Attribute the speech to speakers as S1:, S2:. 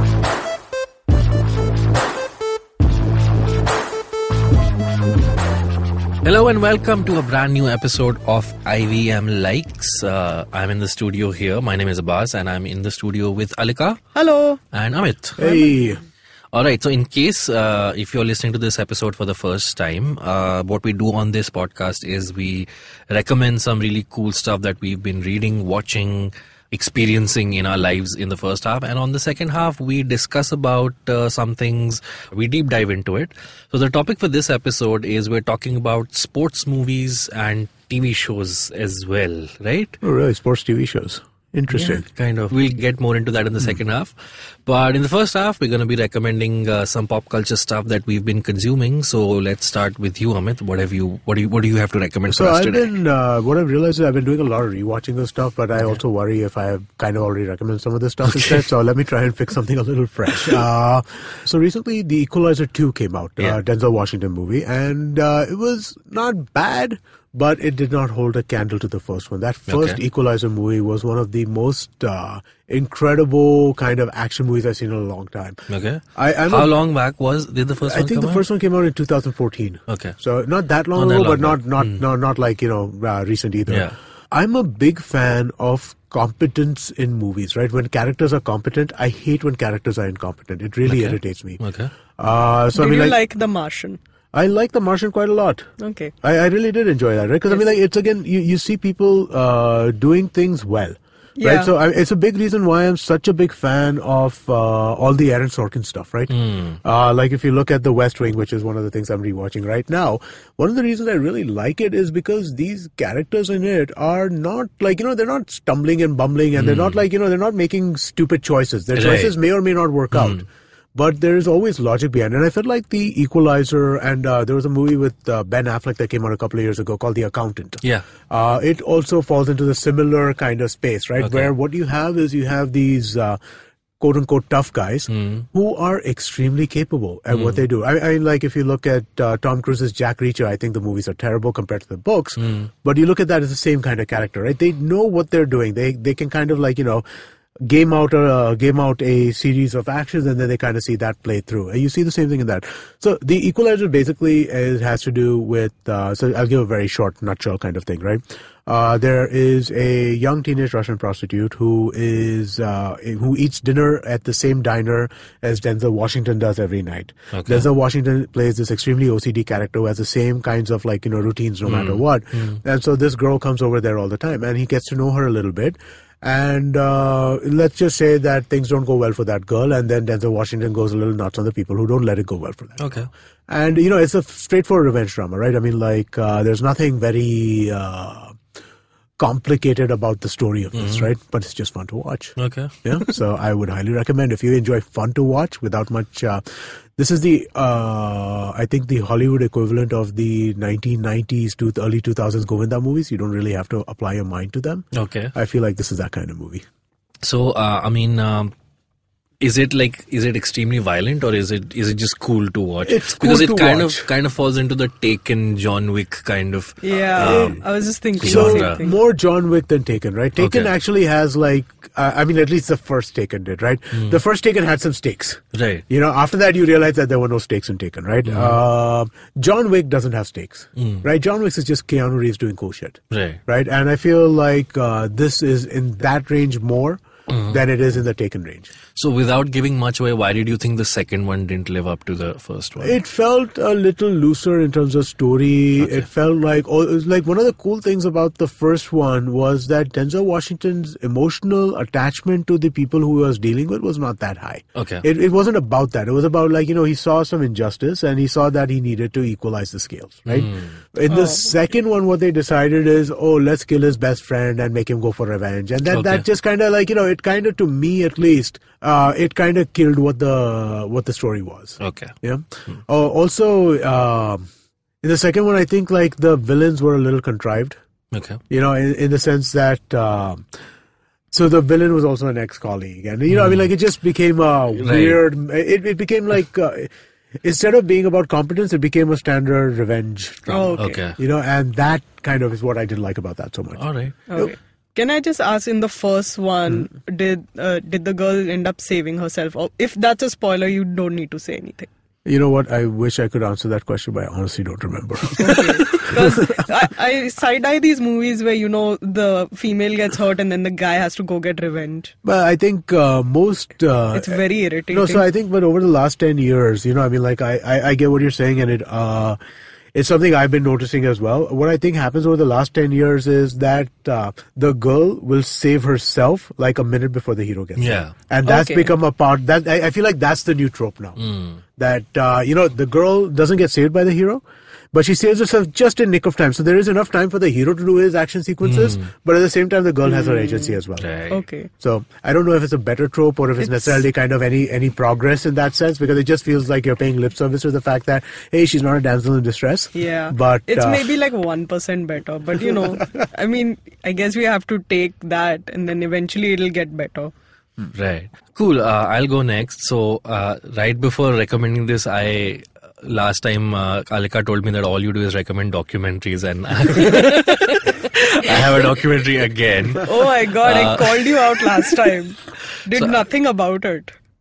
S1: Hello and welcome to a brand new episode of IVM Likes. Uh, I'm in the studio here. My name is Abbas and I'm in the studio with Alika
S2: Hello.
S1: and Amit.
S2: Hey.
S1: All right. So, in case uh, if you're listening to this episode for the first time, uh, what we do on this podcast is we recommend some really cool stuff that we've been reading, watching, experiencing in our lives in the first half. And on the second half, we discuss about uh, some things, we deep dive into it. So, the topic for this episode is we're talking about sports movies and TV shows as well, right?
S2: Oh, really? Sports TV shows. Interesting.
S1: Kind of. We'll get more into that in the
S2: Mm-hmm.
S1: second half. But in the first half, we're going to be recommending uh, some pop culture stuff that we've been consuming. So let's start with you, Amit. What have you? What do you? What do you have to recommend
S2: So
S1: for us
S2: I've
S1: today?
S2: been uh, what I've realized is I've been doing a lot of rewatching this stuff, but I also worry if I have kind of already recommended some of this stuff instead. So let me try and pick something a little fresh. Uh, so recently, The Equalizer Two came out,
S1: Yeah.
S2: uh, Denzel Washington movie, and uh, it was not bad. But it did not hold a candle to the first one. That first
S1: Okay.
S2: Equalizer movie was one of the most uh, incredible kind of action movies I've seen in a long time.
S1: okay.
S2: I, I'm a
S1: How long back was did the first
S2: I
S1: one
S2: think
S1: come
S2: the first one came out in 2014.
S1: Okay. Oh,
S2: So not that long
S1: Not that
S2: ago,
S1: long Hmm.
S2: but not not, not not like you know uh, recent either.
S1: Yeah.
S2: I'm a big fan of competence in movies. Right when characters are competent, I hate when characters are incompetent. It really
S1: Okay.
S2: irritates me.
S1: out? Okay.
S2: Uh, so
S3: Did
S2: I mean,
S3: you
S2: like,
S3: like The Martian?
S2: I like The Martian quite a lot.
S3: Okay.
S2: I, I really did enjoy that, right? Because I mean, like, it's again, you, you see people uh, doing things well,
S3: Yeah.
S2: right? So I, it's a big reason why I'm such a big fan of uh, all the Aaron Sorkin stuff, right? Uh, like if you look at The West Wing, which is one of the things I'm rewatching right now, one of the reasons I really like it is because these characters in it are not like you know they're not stumbling and bumbling, and they're not like you know they're not making stupid choices. Their
S1: Right.
S2: choices may or may not
S1: Hmm.
S2: work out. But there is always logic behind it. And I felt like The Equalizer, and uh, there was a movie with uh, Ben Affleck that came out a couple of years ago called The Accountant.
S1: Yeah.
S2: Uh, it also falls into the similar kind of space, right?
S1: Okay.
S2: Where what you have is you have these uh, quote unquote tough guys
S1: Hmm.
S2: who are extremely capable at what they do. I, I like if you look at uh, Tom Cruise's Jack Reacher, I think the movies are terrible compared to the books,
S1: Hmm.
S2: but you look at that as the same kind of character, right? They know what they're doing. They they can kind of like you know. Game out a uh, game out a series of actions, and then they kind of see that play through. And you see the same thing in that. So the Equalizer basically is, has to do with. Uh, so I'll give a very short nutshell kind of thing, right? Uh, there is a young teenage Russian prostitute who is uh, who eats dinner at the same diner as Denzel Washington does every night.
S1: Okay.
S2: Denzel Washington plays this extremely OCD character who has the same kinds of like you know routines no matter what, and so this girl comes over there all the time, and he gets to know her a little bit. And uh, let's just say that things don't go well for that girl, and then Denzel Washington goes a little nuts on the people who don't let it go well for them.
S1: Okay.
S2: And you know, it's a straightforward revenge drama, right? I mean, like, uh, there's nothing very uh, complicated about the story of this, right? But it's just fun to watch.
S1: Okay.
S2: Yeah, so I would highly recommend if you enjoy fun to watch without much. Uh, this is the uh, I think the Hollywood equivalent of the 1990s to the early 2000s Govinda movies. You don't really have to apply your mind to them.
S1: Okay.
S2: I feel like this is that kind of movie.
S1: So uh, I mean. Um, is it like is it extremely violent or is it is it just cool to watch?
S2: It's cool
S1: because it
S2: to
S1: kind
S2: watch.
S1: of kind of falls into the Taken John Wick kind of
S3: Yeah,
S1: um,
S3: I was just thinking
S1: So,
S3: the
S1: uh,
S3: same thing.
S2: More John Wick than Taken, right? Taken
S1: Okay.
S2: actually has like, uh, I mean, at least the first Taken did, right?
S3: Hmm.
S2: The first Taken had some stakes.
S1: right.
S2: You know, after that, you realize that there were no stakes in Taken, right? Um John Wick doesn't have stakes, right? John Wick is just Keanu Reeves doing cool shit,
S1: Right.
S2: right? And I feel like uh, this is in that range more than it is in the Taken range.
S1: So, without giving much away, why did you think the second one didn't live up to the first one?
S2: It felt a little looser in terms of story. It felt like oh, it was like one of the cool things about the first one was that Denzel Washington's emotional attachment to the people who he was dealing with was not that high.
S1: Okay.
S2: It, it wasn't about that. It was about like you know he saw some injustice and he saw that he needed to equalize the scales. Right.
S1: Hmm.
S2: In the second one, what they decided is oh let's kill his best friend and make him go for revenge, and that that
S1: Okay.
S2: just kind of like you know it kind of to me at least uh, it kind of killed what the what the story was.
S1: okay.
S2: Yeah. Oh, also, um, in the second one, I think like the villains were a little contrived.
S1: Okay.
S2: You know, in, in the sense that um, so the villain was also an ex-colleague, and you know, I mean, like it just became a weird. It it became like uh, instead of being about competence, it became a standard revenge.
S3: Oh,
S2: Drama.
S3: okay.
S1: Okay.
S2: You know, and that kind of is what I didn't like about that so much.
S1: All right.
S3: Okay. Can I just ask? In the first one,
S2: Hmm.
S3: did uh, did the girl end up saving herself? Or if that's a spoiler, you don't need to say anything.
S2: You know what? I wish I could answer that question, but I honestly don't remember.
S3: Because I, I side eye these movies where you know the female gets hurt and then the guy has to go get revenge.
S2: but I think uh, most. Uh,
S3: It's very irritating.
S2: No, so I think, but over the last ten years, you know, I mean, like I, I, I get what you're saying, and it, uh, it's something I've been noticing as well. What I think happens over the last ten years is that uh, the girl will save herself like a minute before the hero gets
S1: Yeah.
S2: there, and that's
S3: Okay. Hmm.
S2: become a part. That I, I feel like that's the new trope now. That uh, you know, the girl doesn't get saved by the hero. But she saves herself just in nick of time, so there is enough time for the hero to do his action sequences.
S3: Hmm.
S2: But at the same time, the girl has her agency as well.
S1: Right.
S3: okay.
S2: So I don't know if it's a better trope or if it's,
S3: It's-
S2: necessarily kind of any any progress in that sense because it just feels like you're paying lip service to the fact that hey she's not a damsel in distress.
S3: Yeah.
S2: but
S3: it's
S2: uh,
S3: maybe like 1% better. But you know, I mean, I guess we have to take that and then eventually it'll get better.
S1: Right. Cool. Uh, I'll go next. So, uh, right before recommending this, I last time uh, Alika told me that all you do is recommend documentaries, and I have a documentary again.
S3: Oh my god,
S1: Uh,
S3: I called you out last time. Did nothing about it.